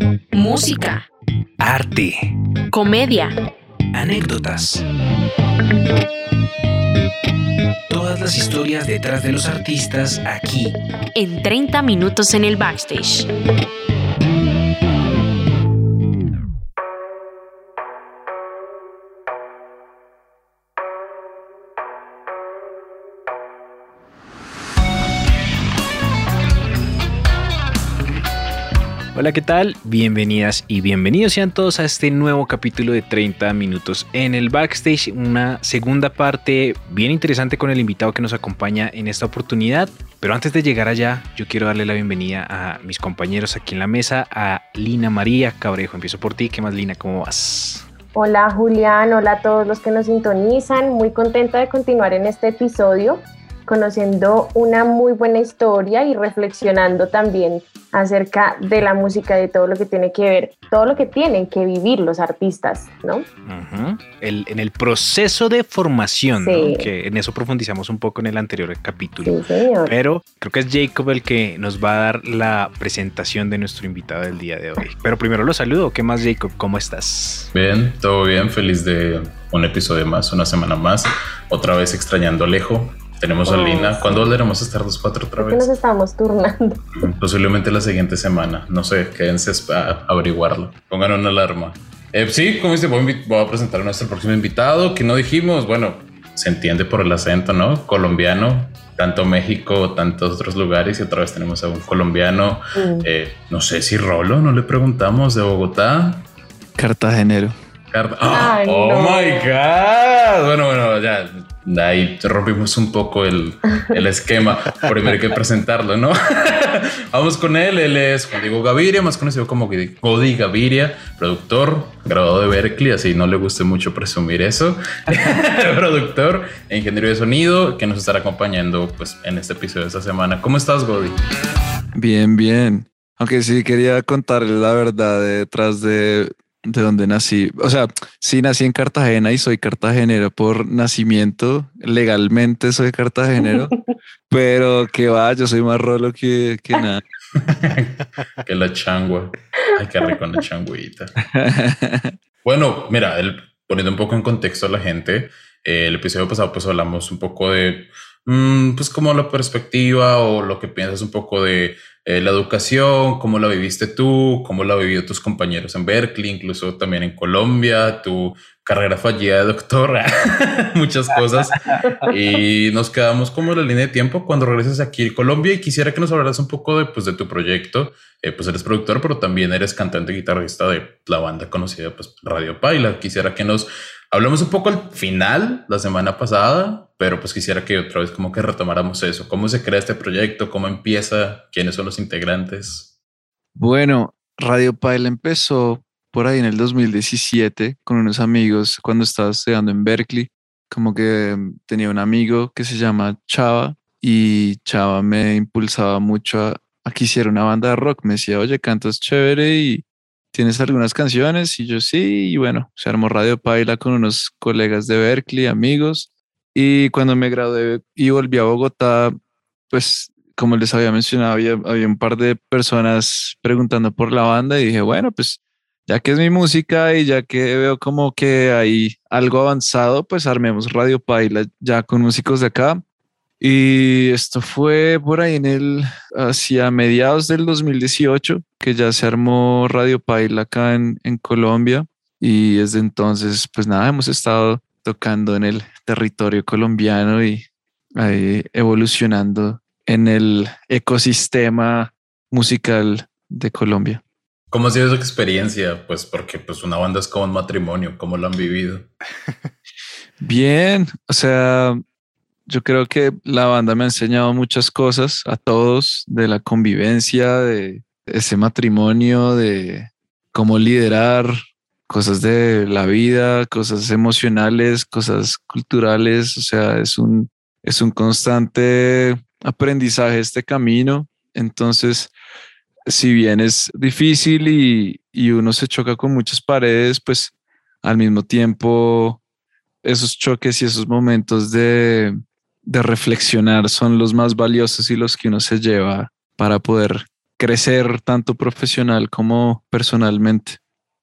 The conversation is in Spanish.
Música, Arte, comedia, anécdotas. Todas las historias detrás de los artistas aquí. en 30 minutos en el backstage. Hola, ¿qué tal? Bienvenidas y bienvenidos sean todos a este nuevo capítulo de 30 minutos en el backstage, una segunda parte bien interesante con el invitado que nos acompaña en esta oportunidad. Pero antes de llegar allá, yo quiero darle la bienvenida a mis compañeros aquí en la mesa, a Lina María Cabrejo. Empiezo por ti. ¿Qué más, Lina? ¿Cómo vas? Hola Julián, hola a todos los que nos sintonizan. Muy contenta de continuar en este episodio conociendo una muy buena historia y reflexionando también acerca de la música, de todo lo que tiene que ver, todo lo que tienen que vivir los artistas, ¿no? El- en el proceso de formación, que en eso profundizamos un poco en el anterior capítulo. Sí, señor. Pero creo que es Jacob el que nos va a dar la presentación de nuestro invitado del día de hoy. Pero primero lo saludo. ¿Qué más, Jacob? ¿Cómo estás? Bien, todo bien, feliz de un episodio más, una semana más. Otra vez extrañando a Alejo. Tenemos a Oh, Lina. sí. ¿Cuándo volveremos a estar los cuatro otra que nos vez? estamos turnando. Posiblemente la siguiente semana. No sé, quédense a averiguarlo. Pongan una alarma. Eh, sí, como dice, voy a, voy a presentar a nuestro próximo invitado, que no dijimos, bueno, se entiende por el acento, ¿no? Colombiano, tanto México, tantos otros lugares, y otra vez tenemos a un colombiano, Mm. eh, no sé si Rolo, no le preguntamos, de Bogotá. Cartagenero. Car- ¡Ah! Ay, ¡Oh, no. my God! Bueno, bueno, ya ahí rompimos un poco el, el esquema. Primero hay que presentarlo, ¿no? Vamos con él. Él es Juan Diego Gaviria, más conocido como Godi Gaviria, productor, graduado de Berkeley, así no le guste mucho presumir eso. productor e ingeniero de sonido que nos estará acompañando pues, en este episodio de esta semana. ¿Cómo estás, Godi? Bien, bien. Aunque sí quería contarles la verdad de detrás de, de donde nací. O sea, sí nací en Cartagena y soy cartagenero por nacimiento. Legalmente soy cartagenero, pero que va, yo soy más rolo que, que nada. que la changua. Ay, qué rico una changuita. Bueno, mira, el- poniendo un poco en contexto a la gente, eh, el episodio pasado pues hablamos un poco de, pues como la perspectiva o lo que piensas un poco de eh, la educación, cómo la viviste tú, cómo la vivido tus compañeros en Berkeley, incluso también en Colombia, tu carrera fallida de doctor, muchas cosas. Y nos quedamos como en la línea de tiempo cuando regresas aquí a Colombia y quisiera que nos hablaras un poco de, pues, de tu proyecto. Eh, pues eres productor, pero también eres cantante y guitarrista de la banda conocida, pues Radio Paila. Quisiera que nos hablamos un poco al final, la semana pasada, pero pues quisiera que otra vez como que retomáramos eso. ¿Cómo se crea este proyecto? ¿Cómo empieza? ¿Quiénes son los integrantes? Bueno, Radio Paila empezó por ahí en el 2017 con unos amigos cuando estaba estudiando en Berkeley. Como que mm, tenía un amigo que se llama Chava y Chava me impulsaba mucho a, a que hiciera una banda de rock. Me decía, oye, cantas chévere y tienes algunas canciones. Y yo sí, y bueno, se armó Radio Paila con unos colegas de Berkeley, amigos. Y cuando me gradué y volví a Bogotá, pues como les había mencionado, había, había un par de personas preguntando por la banda y dije, bueno, pues ya que es mi música y ya que veo como que hay algo avanzado, pues armemos Radio Paila ya con músicos de acá. Y esto fue por ahí en el, hacia mediados del 2018, que ya se armó Radio Paila acá en, en Colombia. Y desde entonces, pues nada, hemos estado tocando en el territorio colombiano y ahí evolucionando en el ecosistema musical de Colombia. ¿Cómo ha sido esa experiencia? Pues porque pues una banda es como un matrimonio, ¿cómo lo han vivido? Bien, o sea, yo creo que la banda me ha enseñado muchas cosas a todos de la convivencia, de ese matrimonio, de cómo liderar cosas de la vida, cosas emocionales, cosas culturales, o sea, es un, es un constante aprendizaje este camino. Entonces, si bien es difícil y, y uno se choca con muchas paredes, pues al mismo tiempo esos choques y esos momentos de, de reflexionar son los más valiosos y los que uno se lleva para poder crecer tanto profesional como personalmente.